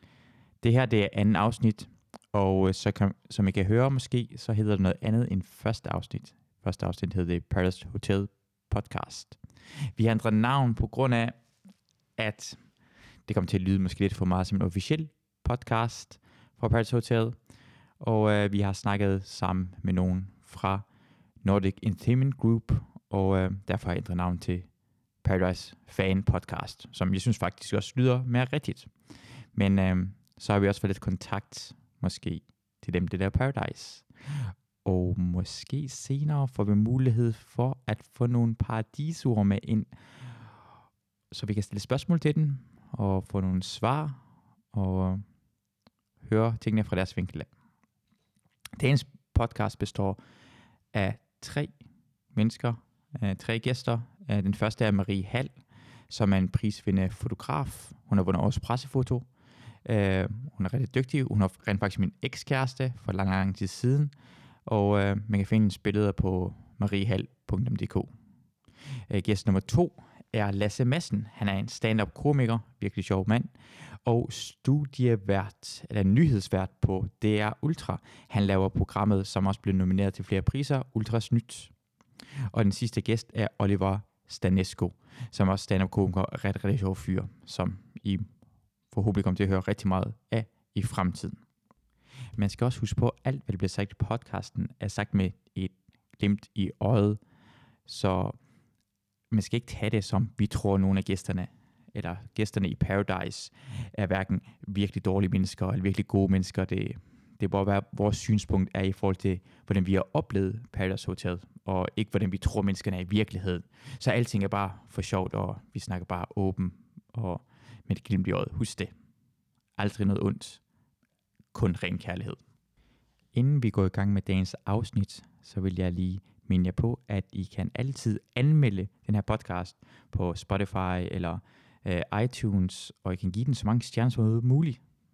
Det her det er anden afsnit, og øh, så kan, som I kan høre måske, så hedder det noget andet end første afsnit. Første afsnit hed det Paradise Hotel Podcast. Vi har ændret navn på grund af, at det kom til at lyde måske lidt for meget som en officiel podcast fra Paradise Hotel, og øh, vi har snakket sammen med nogen fra Nordic Entertainment Group, og øh, derfor har jeg ændret navn til Paradise Fan Podcast, som jeg synes faktisk også lyder mere rigtigt. Men øh, så har vi også fået lidt kontakt, måske, til dem, det der Paradise. Og måske senere får vi mulighed for at få nogle paradisord med ind, så vi kan stille spørgsmål til den, og få nogle svar, og øh, høre tingene fra deres vinkel af. Dagens podcast består af tre mennesker, øh, tre gæster. Øh, den første er Marie Hall, som er en prisvindende fotograf. Hun har vundet årets pressefoto. Øh, hun er rigtig dygtig. Hun er rent faktisk min ekskæreste for lang, lang tid siden. Og øh, man kan finde hendes billeder på mariehall.dk. Øh, gæst nummer to er Lasse Madsen. Han er en stand-up komiker, virkelig sjov mand, og studievært, eller nyhedsvært på DR Ultra. Han laver programmet, som også blev nomineret til flere priser, Ultras Nyt. Og den sidste gæst er Oliver Stanesco, som er også stand-up komiker og ret, rigtig sjov fyr, som I forhåbentlig kommer til at høre rigtig meget af i fremtiden. Man skal også huske på, at alt, hvad der bliver sagt i podcasten, er sagt med et glimt i øjet, så man skal ikke tage det som, vi tror, nogle af gæsterne eller gæsterne i Paradise er hverken virkelig dårlige mennesker eller virkelig gode mennesker. Det, det bør være, vores synspunkt er i forhold til, hvordan vi har oplevet Paradise Hotel, og ikke hvordan vi tror, menneskerne er i virkeligheden. Så alting er bare for sjovt, og vi snakker bare åben og med et glimt i øjet. Husk det. Aldrig noget ondt. Kun ren kærlighed. Inden vi går i gang med dagens afsnit, så vil jeg lige minde jer på, at I kan altid anmelde den her podcast på Spotify eller øh, iTunes, og I kan give den så mange stjerner som overhovedet muligt.